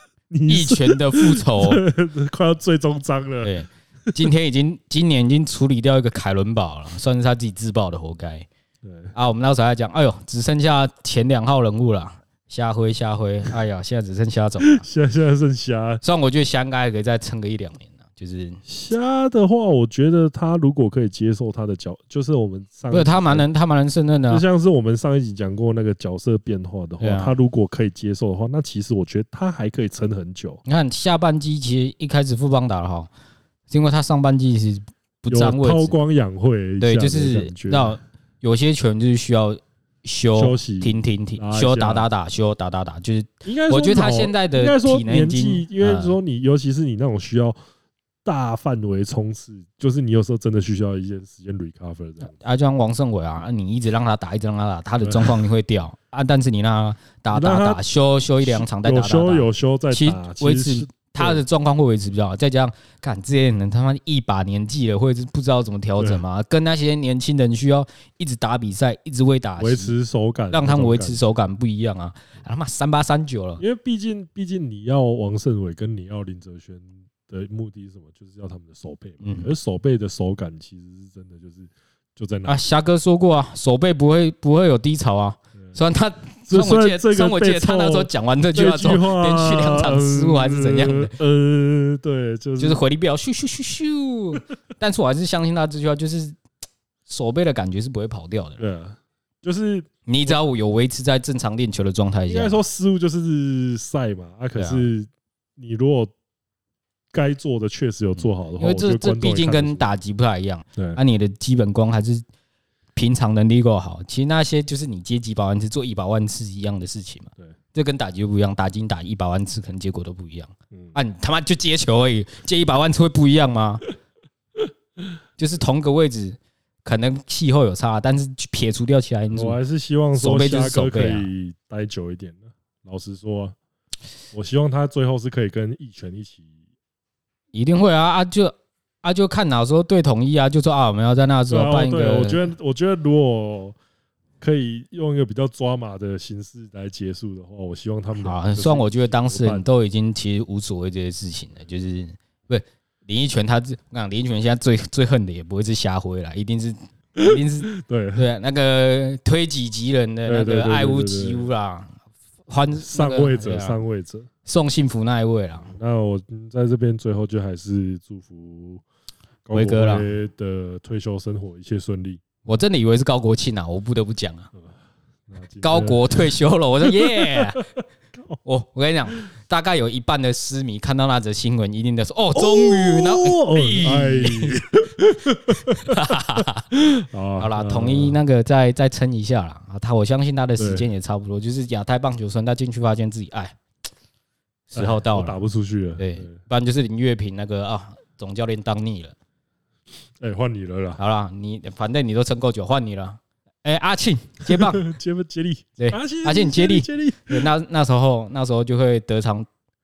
你一是拳的复仇。 快要最终章了，对，今天已经今年已经处理掉一个凯伦堡了，算是他自己自爆的，活该对，啊！我们那时候还讲，哎呦，只剩下前两号人物了，虾辉、虾辉，哎呀，现在只剩虾总了。现在现在剩虾虽然我觉得虾应该还可以再撑个一两年了，嗯就是虾的话，我觉得他如果可以接受他的角，就是我们上不是他蛮的，能他蛮能胜任的就啊、像是我们上一集讲过那个角色变化的话，对啊他如果可以接受的话，那其实我觉得他还可以撑很久。你看下半季其实一开始富邦打了哈，是因为他上半季是不有占位韬置，光养晦一下的对，感觉，就是那有些球员就是需要休休息停停停，拉一休下打打打，休打打打，就是应该说我觉得他脑现在应的该说体能已年纪经，，因为嗯说你尤其是你那种需要大范围冲刺，就是你有时候真的需要一些时间 recover 这样。啊，就像王胜伟啊，你一直让他打，一直让他打，他的状况你会 掉啊，但是你让他打你让打他打，休休一两场再打有打打修，有修再其实打，维其实持是他的状况会维持比较好。再加上，看这些人他妈一把年纪了，会不知道怎么调整嘛，跟那些年轻人需要一直打比赛，一直为打维戏，持手感，让他们维持。手感不一样啊。啊他妈三八三九了，因为毕竟，毕竟你要王胜伟跟你要林哲轩的目的是什么？就是要他们的手背嘛。嗯而手背的手感其实是真的，就是就在那啊，。霞哥说过啊，手背不会不会有低潮啊。虽然他，这虽然我记虽然得，这个虽然我记被得他那时候讲完这句这嗯话之后，连续两场失误还是怎样的，呃，呃对，就是就是回力镖咻咻咻 咻。但是我还是相信他这句话，就是手背的感觉是不会跑掉的。对啊，就是你只要有维持在正常练球的状态应下该，说失误就是赛嘛，啊，可对啊是你如果该做的确实有做好的话，因为我这觉得这观众毕也竟看得跟出嗯打击不太一样。对啊，你的基本功还是平常能力够好。其实那些就是你接几百万次做一百万次一样的事情嘛。对，这跟打击又不一样，打击你打一百万次，可能结果都不一样。嗯啊，你他妈就接球而已，接一百万次会不一样 吗？就是同个位置，可能气候有差，但是撇除掉其他因素我，还是希望说嗯手背就是虾哥手可背啊以待久一点的。老实说啊，我希望他最后是可以跟义拳一起，一定会啊啊就啊就看哪时候对统一啊，就说啊我们要在那时对候啊，办一对个，啊，我觉得，我觉得如果可以用一个比较抓马的形式来结束的话，我希望他们好，两个虽然我觉得就是当事伙人伴都已经其实无所谓这些事情了，就是不是林奕泉他自，我讲林奕泉现在最最恨的也不会是瞎挥啦，一定是一定是 对对啊那个推己及人的那对对个对对爱屋对对及对乌啦，欢上位者，上上位者。送幸福那一位啦，那我嗯在这边最后就还是祝福高辉哥啦国的退休生活一切顺利。我真的以为是高国庆啊，我不得不讲啊，那今天高国退休了，我说耶。我我跟你讲，大概有一半的狮迷看到那则新闻，一定都说：“哦，终于！”然后，哦哎哎，好哎 哦好嗯啦，统一那个再再撑一下啦。啊，他我相信他的时间也差不多，就是亚太棒球村，他进去发现自己哎，时候到哎我打了，不出去了。对，不然就是林月平那个啊，总教练当腻了。哎，换你了啦，好啦，你反正你都撑够久，换你了。哎，阿庆 接棒，接不接力？对阿信阿信接力接力。对那那时候那时候就会得偿